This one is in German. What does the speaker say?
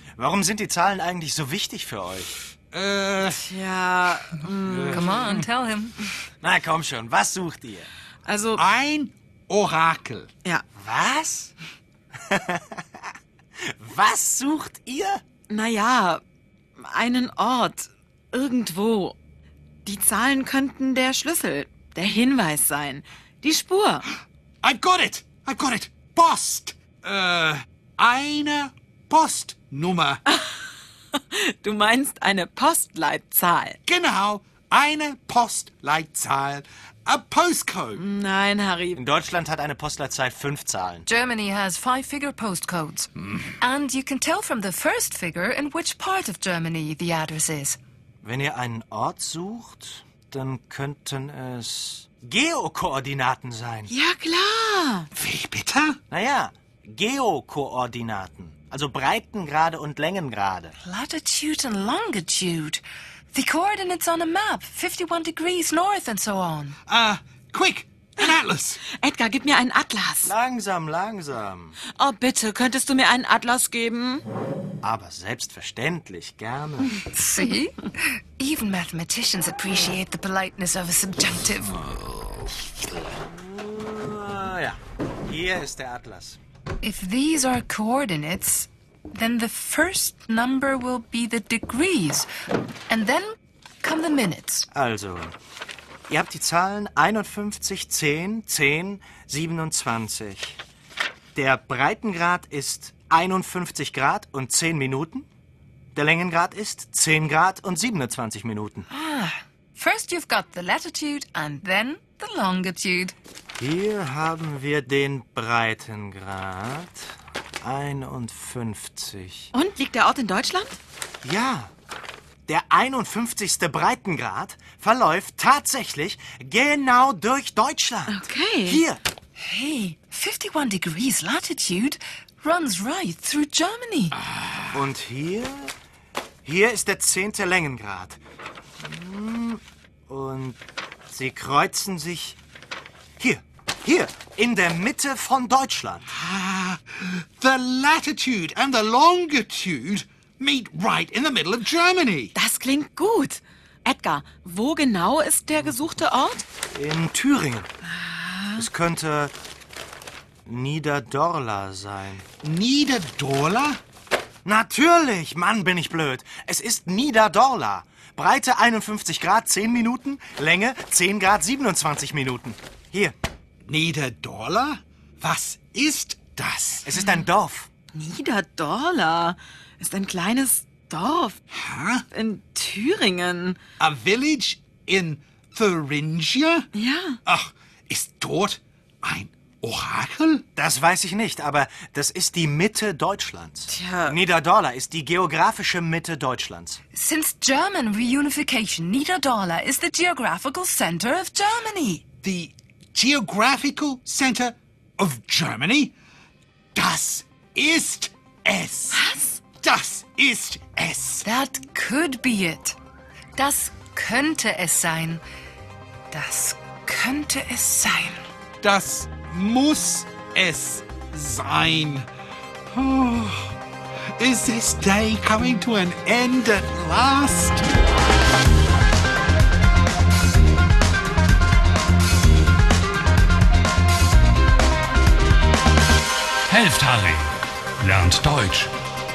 Warum sind die Zahlen eigentlich so wichtig für euch? Äh, Tja, Come on, tell him. Na komm schon, was sucht ihr? also, ein Orakel. ja. Was? was sucht ihr? Naja, einen Ort. Irgendwo. Die Zahlen könnten der Schlüssel, der Hinweis sein. Die Spur. I've got it! I've got it! Post! Äh, eine Postnummer. Du meinst eine Postleitzahl. Genau, eine Postleitzahl. A Mm. postcode. Nein, Harry, In Deutschland hat eine Postleitzahl fünf Zahlen. Germany has five figure postcodes. And you can tell from the first figure in which part of Germany the address is. Wenn ihr einen Ort sucht, dann könnten es Geokoordinaten sein. Ja, klar. Wie bitte? Naja, Geokoordinaten. Also Breitengrade und Längengrade. Latitude and longitude. The coordinates on a map 51 degrees north and so on. Äh, quick, an Atlas. Edgar, gib mir einen Atlas. Langsam, langsam. Oh, bitte, könntest du mir einen Atlas geben? Aber selbstverständlich, gerne. See? Even mathematicians appreciate the politeness of a subjunctive. Ah, ja. Hier ist der Atlas. If these are coordinates, then the first number will be the degrees, and then come the minutes. Also, ihr habt die Zahlen 51, 10, 10, 27. Der Breitengrad ist 51 Grad und 10 Minuten. Der Längengrad ist 10 Grad und 27 Minuten. First, you've got the latitude, and then the longitude. Hier haben wir den Breitengrad 51. Und liegt der Ort in Deutschland? Ja, der 51. Breitengrad verläuft tatsächlich genau durch Deutschland. Okay. Hier, Hey, 51 degrees latitude runs right through Germany. Und hier? Hier ist der zehnte Längengrad. Hm, Und sie kreuzen sich hier, hier, in der Mitte von Deutschland. The latitude and the longitude meet right in the middle of Germany. Das klingt gut. Edgar, wo genau ist der gesuchte Ort? In Thüringen. Es könnte Niederdorla sein. Niederdorla? Natürlich, Mann, bin ich blöd. Es ist Niederdorla. Breite 51 Grad 10 Minuten, Länge 10 Grad 27 Minuten. Hier, Niederdorla? Was ist das? es ist ein Dorf. Niederdorla ist ein kleines Dorf Huh? in Thüringen. A village in Thuringia? Ja. Ach, ist dort ein Orakel? Das weiß ich nicht, aber das ist die Mitte Deutschlands. Tja. Niederdorla ist die geografische Mitte Deutschlands. Since German reunification, Niederdorla is the geographical center of Germany. The geographical center of Germany? Das ist es. Was? Das ist es. That could be it. Das könnte es sein. Das könnte es sein. Das muss es sein. Oh, is this day coming to an end at last? Helft Harry. Lernt Deutsch.